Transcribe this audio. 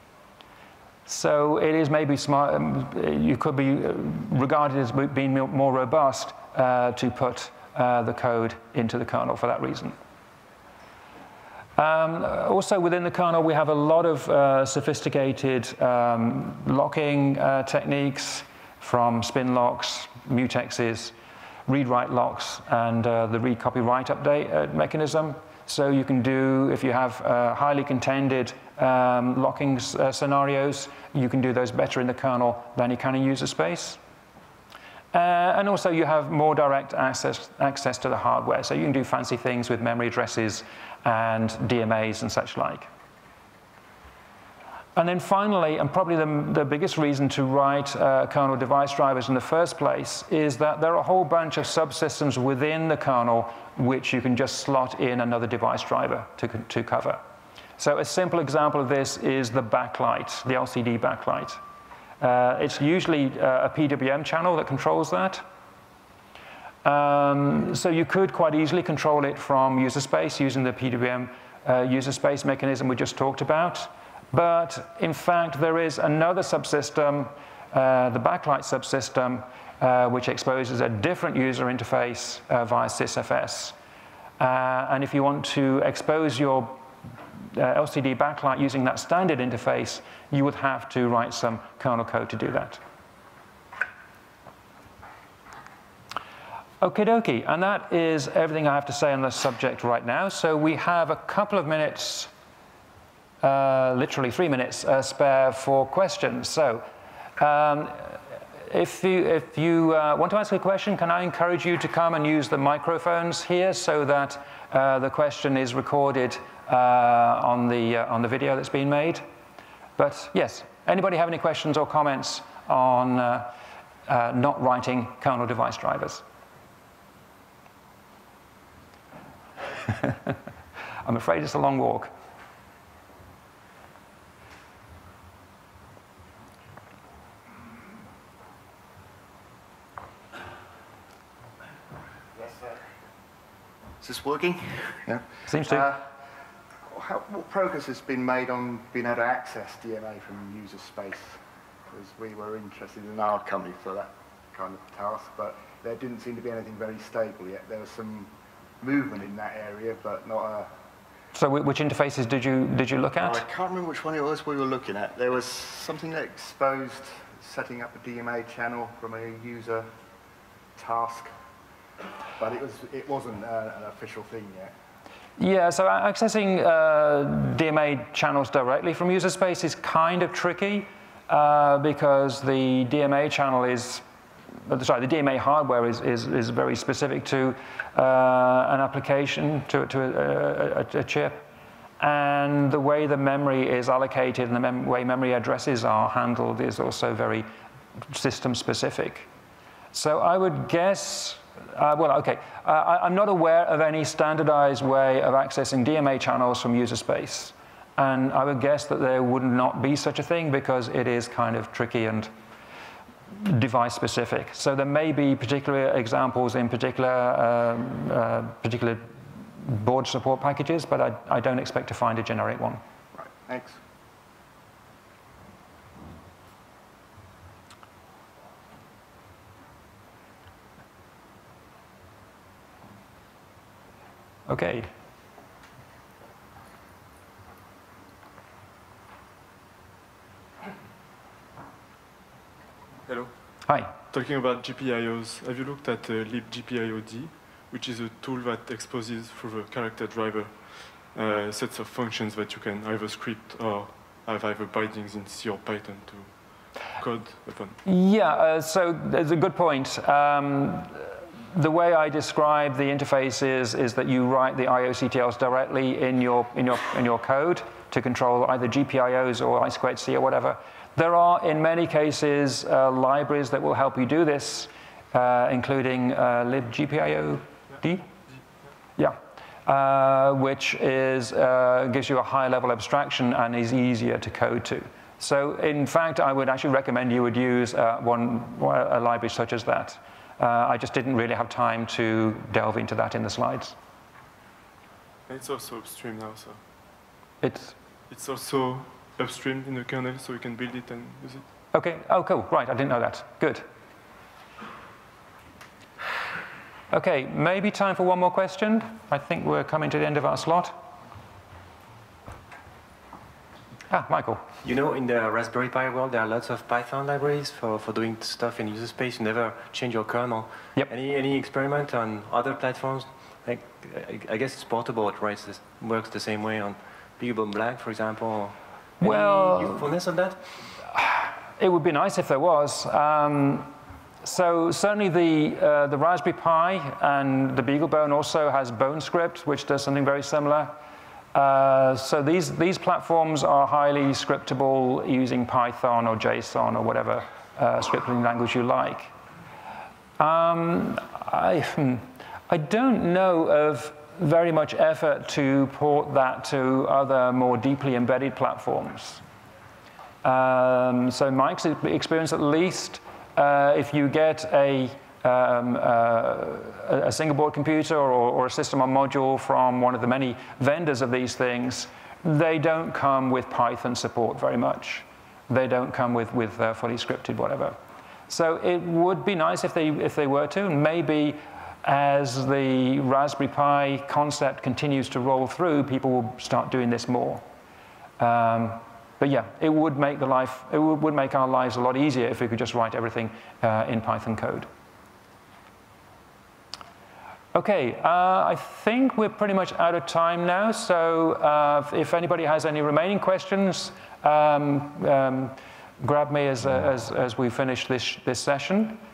So it is maybe smart, um, you could be uh, regarded as being more robust uh, to put uh, the code into the kernel for that reason. Um, also within the kernel, we have a lot of uh, sophisticated um, locking uh, techniques from spin locks, mutexes, read-write locks, and uh, the read copy write update uh, mechanism. So you can do, if you have uh, highly contended um, locking uh, scenarios, you can do those better in the kernel than you can in user space. Uh, and also you have more direct access, access to the hardware. So you can do fancy things with memory addresses and DMAs and such like. And then finally, and probably the, the biggest reason to write uh, kernel device drivers in the first place is that there are a whole bunch of subsystems within the kernel which you can just slot in another device driver to, to cover. So a simple example of this is the backlight, the LCD backlight. Uh, it's usually uh, a PWM channel that controls that. Um, so you could quite easily control it from user space using the PWM uh, user space mechanism we just talked about. But in fact, there is another subsystem, uh, the backlight subsystem, uh, which exposes a different user interface uh, via sysfs. and if you want to expose your uh, LCD backlight using that standard interface, you would have to write some kernel code to do that. Okie dokie, and that is everything I have to say on this subject right now. So we have a couple of minutes, uh, literally three minutes uh, spare for questions. So um, if you, if you uh, want to ask a question, can I encourage you to come and use the microphones here so that uh, the question is recorded on, the, uh, on the video that's been made. But yes, anybody have any questions or comments on uh, uh, not writing kernel device drivers? I'm afraid it's a long walk. Yes, sir. Is this working? Yeah. Seems to. Uh, how, what progress has been made on being able to access DMA from user space? Because we were interested in our company for that kind of task, but there didn't seem to be anything very stable yet. There was some movement in that area, but not a... So which interfaces did you, did you look at? I can't remember which one it was we were looking at. There was something that exposed setting up a DMA channel from a user task, but it, was, it wasn't uh, an official thing yet. Yeah, so accessing uh, DMA channels directly from user space is kind of tricky uh, because the DMA channel is, uh, sorry, the DMA hardware is, is, is very specific to uh, an application, to, to a, a, a, chip. And the way the memory is allocated and the mem way memory addresses are handled is also very system specific. So I would guess uh, well, okay. Uh, I, am not aware of any standardized way of accessing DMA channels from user space. And I would guess that there would not be such a thing because it is kind of tricky and device specific. So there may be particular examples in particular, um, uh, particular board support packages, but I, I don't expect to find a generic one. Right, thanks. Okay. Hello. Hi. Talking about GPIOs, have you looked at uh, libgpiod, which is a tool that exposes through the character driver uh, sets of functions that you can either script or have either bindings in C or Python to code upon? Yeah, uh, so there's a good point. Um, the way I describe the interface is, is that you write the IOCTLs directly in your, in, your, in your code to control either GPIOs or I2C or whatever. There are, in many cases, uh, libraries that will help you do this, uh, including uh, libgpiod. Yeah. Uh, which is, uh, gives you a high level abstraction and is easier to code to. So in fact, I would actually recommend you would use uh, one, a library such as that. Uh, I just didn't really have time to delve into that in the slides. It's also upstream now, so. It's? It's also upstream in the kernel, so we can build it and use it. Okay, oh, cool, right, I didn't know that. Good. Okay, maybe time for one more question. I think we're coming to the end of our slot. Ah, Michael. You know, in the Raspberry Pi world, there are lots of Python libraries for, for doing stuff in user space. You never change your kernel. Yep. Any, any experiment on other platforms? Like, I, I guess it's portable. It writes this, works the same way on BeagleBone Black, for example. Any usefulness of that? It would be nice if there was. Um, so certainly the, uh, the Raspberry Pi and the BeagleBone also has BoneScript, which does something very similar. Uh, so these, these platforms are highly scriptable using Python or JSON or whatever uh, scripting language you like. Um, I, hmm, I don't know of very much effort to port that to other more deeply embedded platforms. Um, so my experience at least, uh, if you get a, um, uh, a single board computer or, or, a system on module from one of the many vendors of these things, they don't come with Python support very much. They don't come with, with uh, fully scripted whatever. So it would be nice if they, if they were to, and maybe as the Raspberry Pi concept continues to roll through, people will start doing this more. Um, but yeah, it would make the life, it would make our lives a lot easier if we could just write everything uh, in Python code. Okay, uh, I think we're pretty much out of time now. So uh, if anybody has any remaining questions, um, um, grab me as, uh, as, as, we finish this, this session.